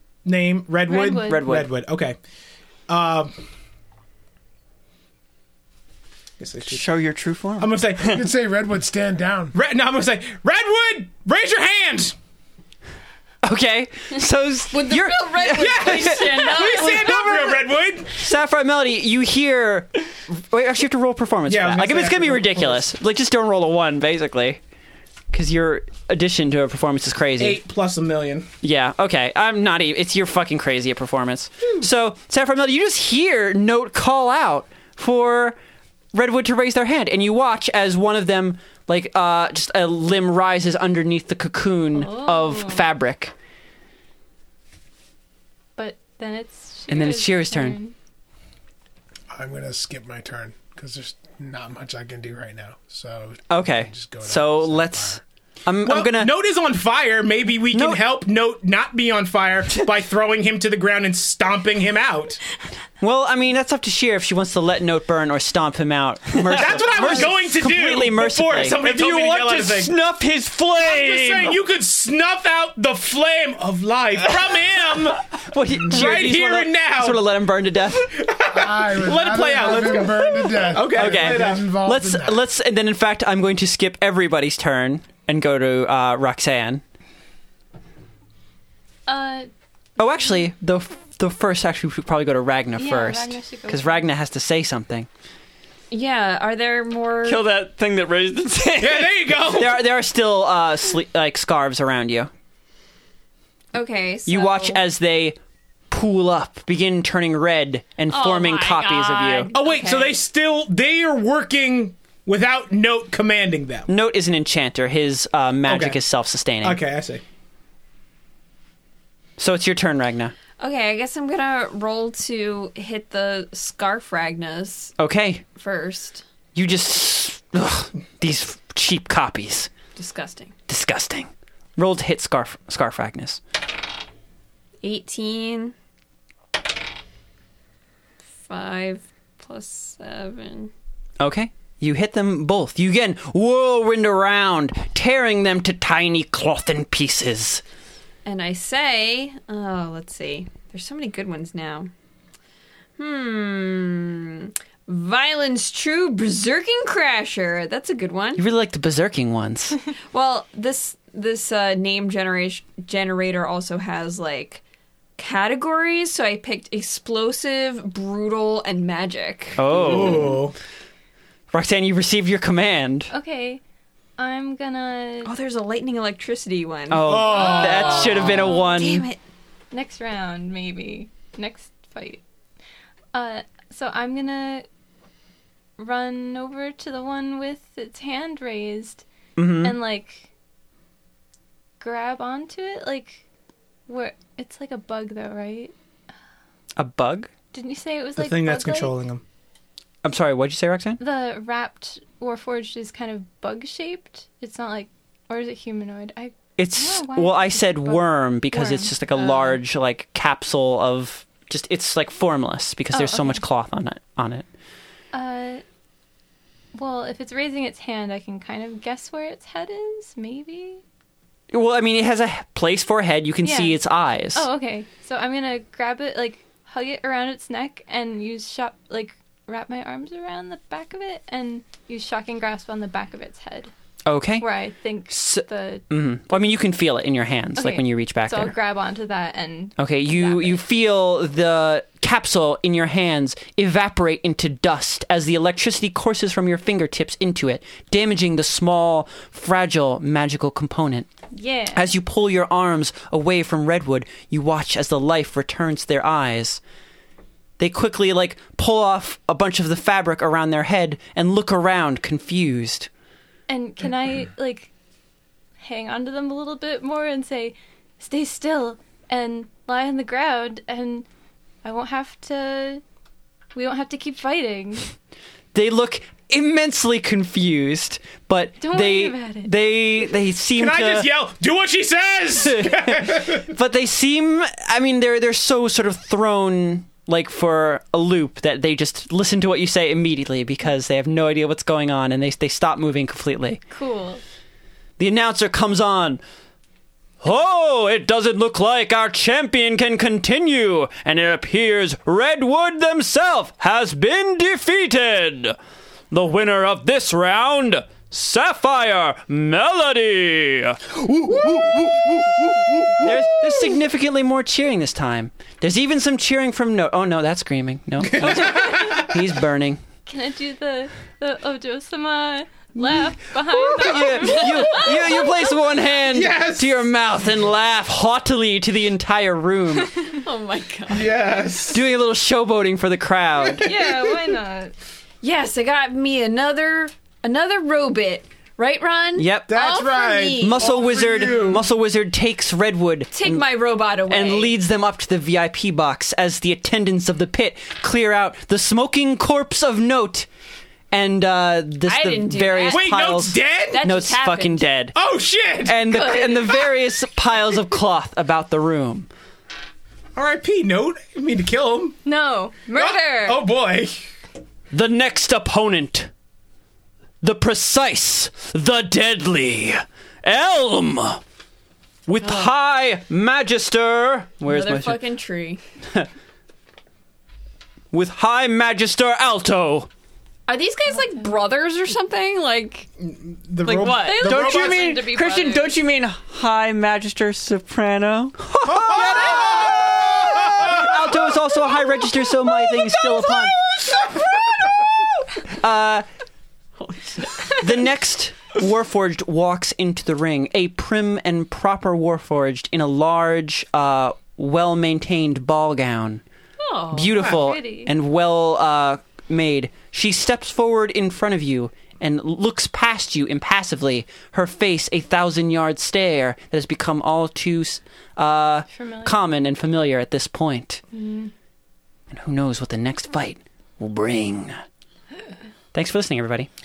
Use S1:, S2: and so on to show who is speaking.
S1: name? Redwood.
S2: Redwood.
S3: Redwood.
S1: Redwood. Okay. Um. Guess I should.
S4: Show your true form.
S1: I'm gonna say
S5: You could say Redwood stand down.
S1: Red, no, I'm gonna say Redwood. Raise your hand.
S3: Okay, so s-
S6: With the
S3: you're-
S6: real redwood please stand up.
S1: Please stand up here, Redwood.
S3: Sapphire Melody. You hear? Wait, actually, you have to roll performance.
S1: Yeah, I
S3: for
S1: was
S3: that.
S1: gonna
S3: like if
S1: say
S3: it's gonna be
S1: after
S3: ridiculous, like just don't roll a one, basically, because your addition to a performance is crazy.
S1: Eight plus a million.
S3: Yeah, okay. I'm not even. It's your fucking crazy at performance. So, Sapphire Melody, you just hear Note call out for Redwood to raise their hand, and you watch as one of them, like, uh, just a limb rises underneath the cocoon of fabric.
S2: But then it's
S3: And then it's Shira's turn.
S5: I'm gonna skip my turn because there's not much I can do right now. So
S3: Okay.
S5: I'm just going
S3: So
S5: outside
S3: let's.
S5: fire.
S3: I'm,
S1: Well,
S3: I'm gonna.
S1: Note is on fire. Maybe we can
S3: Note-
S1: help Note not be on fire by throwing him to the ground and stomping him out.
S3: Well, I mean, that's up to Shira if she wants to let Note burn or stomp him out. Mercil-
S1: That's what I was
S3: mercil-
S1: going to do
S3: Completely
S1: before
S3: mercifully.
S1: somebody-
S4: if
S1: told
S4: you
S1: me to yell
S4: want
S1: out
S4: to
S1: a thing.
S4: snuff his flame,
S1: Just saying, you could snuff out the flame of life from him.
S3: What, Shira,
S1: Right
S3: you just
S1: here
S3: wanna-
S1: and now.
S3: Sort of let him burn to death.
S5: I would
S1: Let it play
S5: rather have
S1: out. Let's
S5: him
S1: go.
S5: Burn to death.
S3: Okay.
S5: Get involved
S3: let's
S5: in that.
S3: let's and then in fact I'm going to skip everybody's turn and go to uh, Roxanne.
S2: Uh,
S3: Oh, actually, the the first actually we should probably go to Ragna
S2: Yeah, Ragna
S3: first
S2: should go
S3: because
S2: first.
S3: Ragna has to say something.
S6: Yeah, are there more?
S4: kill that thing that raised its hand.
S1: Yeah, there you go.
S3: There are there are still uh, sle- like scarves around you.
S6: Okay. So
S3: You watch as they pool up, begin turning red, and
S6: Oh
S3: forming
S6: my
S3: copies of
S6: God.
S3: you.
S1: Oh wait, so
S6: Okay.
S1: they still they are working without note commanding them.
S3: Note is an enchanter. His uh, magic
S1: Okay.
S3: is self-sustaining.
S1: Okay, I see.
S3: So it's your turn, Ragna.
S6: Okay, I guess I'm gonna roll to hit the scarf Ragnas
S3: Okay,
S6: first.
S3: you just ugh, these cheap copies.
S6: Disgusting.
S3: Disgusting. Roll to hit Scarf Scarf Agnes.
S6: 18. 5 plus 7.
S3: Okay. You hit them both. You again whirlwind around, tearing them to tiny clothen pieces.
S6: And I say, oh, let's see. There's so many good ones now. Hmm. Violence True Berserking Crasher. That's a good one.
S3: You really like the berserking ones.
S6: Well, this this uh, name generation generator also has like categories, so I picked explosive, brutal, and magic.
S3: Oh.
S1: Oh,
S3: Roxanne, you received your command.
S2: Okay, I'm gonna
S6: Oh, there's a lightning electricity one.
S3: Oh, that should have been a one.
S6: damn it!
S2: next round maybe next fight. Uh, so I'm gonna run over to the one with its hand raised
S1: Mm-hmm.
S2: and like grab onto it, like where it's like a bug though, right?
S3: A bug?
S2: Didn't you say it was
S1: the
S2: like
S1: thing that's
S2: bug-like?
S1: controlling them.
S3: I'm sorry, what'd you say, Roxanne?
S2: the wrapped warforged is kind of bug shaped. It's not like, or is it humanoid? I
S3: It's
S2: Oh, why
S3: well,
S2: is
S3: I
S2: it
S3: said
S2: bug?
S3: worm because
S2: Worm. Uh.
S3: it's just like a large like capsule of just it's like formless because
S2: Oh,
S3: there's so
S2: okay.
S3: much cloth on it on it.
S2: uh, well, if it's raising its hand, I can kind of guess where its head is, maybe.
S3: Well, I mean, it has a h- place for a head. You can
S2: Yeah.
S3: see its eyes.
S2: Oh, okay. So I'm gonna grab it, like hug it around its neck, and use shop like wrap my arms around the back of it and use shocking grasp on the back of its head,
S3: Okay.
S2: where I think
S3: So-
S2: the
S3: Mhm. Well, I mean, you can feel it in your hands, like
S2: Okay.
S3: when you reach back
S2: so I'll
S3: there.
S2: grab onto that and
S3: okay, you
S2: Grab it.
S3: you feel the capsule in your hands evaporate into dust as the electricity courses from your fingertips into it, damaging the small, fragile magical component.
S2: yeah.
S3: As you pull your arms away from Redwood, you watch as the life returns to their eyes. They quickly like pull off a bunch of the fabric around their head and look around confused.
S2: And can I like hang on to them a little bit more and say, "Stay still and lie on the ground, and I won't have to. We won't have to keep fighting."
S3: they look immensely confused, but
S2: Don't
S3: they
S2: worry about it.
S3: they they seem
S1: Can I
S3: to
S1: just yell? Do what she says.
S3: but they seem I mean they're they're so sort of thrown like for a loop that they just listen to what you say immediately because they have no idea what's going on and they they stop moving completely.
S2: Cool.
S3: The announcer comes on. Oh, it doesn't look like our champion can continue, and it appears Redwood themselves has been defeated. The winner of this round, Sapphire Melody. There's, there's significantly more cheering this time. There's even some cheering from no. Oh no, that's screaming. No, he's burning.
S2: Can I do the the Ojo-sama laugh behind the
S3: you, you, you, you place one hand
S1: Yes.
S3: to your mouth and laugh haughtily to the entire room,
S6: Oh my god.
S1: yes.
S3: doing a little showboating for the crowd.
S2: Yeah, why not?
S6: Yes, I got me another another robot. Right, Ron?
S3: Yep.
S1: That's
S6: All for
S1: right.
S6: me.
S3: Muscle
S1: you.
S3: Wizard Muscle Wizard takes Redwood
S6: Take my robot away.
S3: and leads them up to the VIP box as the attendants of the pit clear out the smoking corpse of Note and uh, this
S6: I
S3: the
S6: didn't do
S3: various
S6: that.
S1: Wait,
S3: piles.
S1: note's dead.
S6: That
S3: Note's
S6: just happened.
S3: fucking dead.
S1: oh shit.
S3: And the, and the various piles of cloth about the room.
S1: R.I.P. Note. I didn't mean to kill him.
S2: No.
S6: Murder!
S1: Oh boy.
S3: The next opponent. The precise, the deadly Elm. With high magister. Where's
S6: Another
S3: my.
S6: fucking tree.
S3: With high magister Alto.
S6: Are these guys like brothers or something? Like,
S1: The
S4: Like
S1: rob-
S4: what?
S6: the
S4: don't you
S6: robots seem
S4: mean
S6: to be
S4: Christian?
S6: brothers.
S4: Don't you mean High Magister Soprano?
S3: Alto is also a high register, so my thing is still upon. uh, the next Warforged walks into the ring, a prim and proper Warforged in a large, uh, well maintained ball gown.
S6: Oh,
S3: Beautiful
S2: pretty.
S3: and well uh, made. She steps forward in front of you and looks past you impassively, her face a thousand yard stare that has become all too uh,
S2: Familiar. Mm-hmm.
S3: common and familiar at this point. And who knows what the next fight will bring. Thanks for listening, everybody.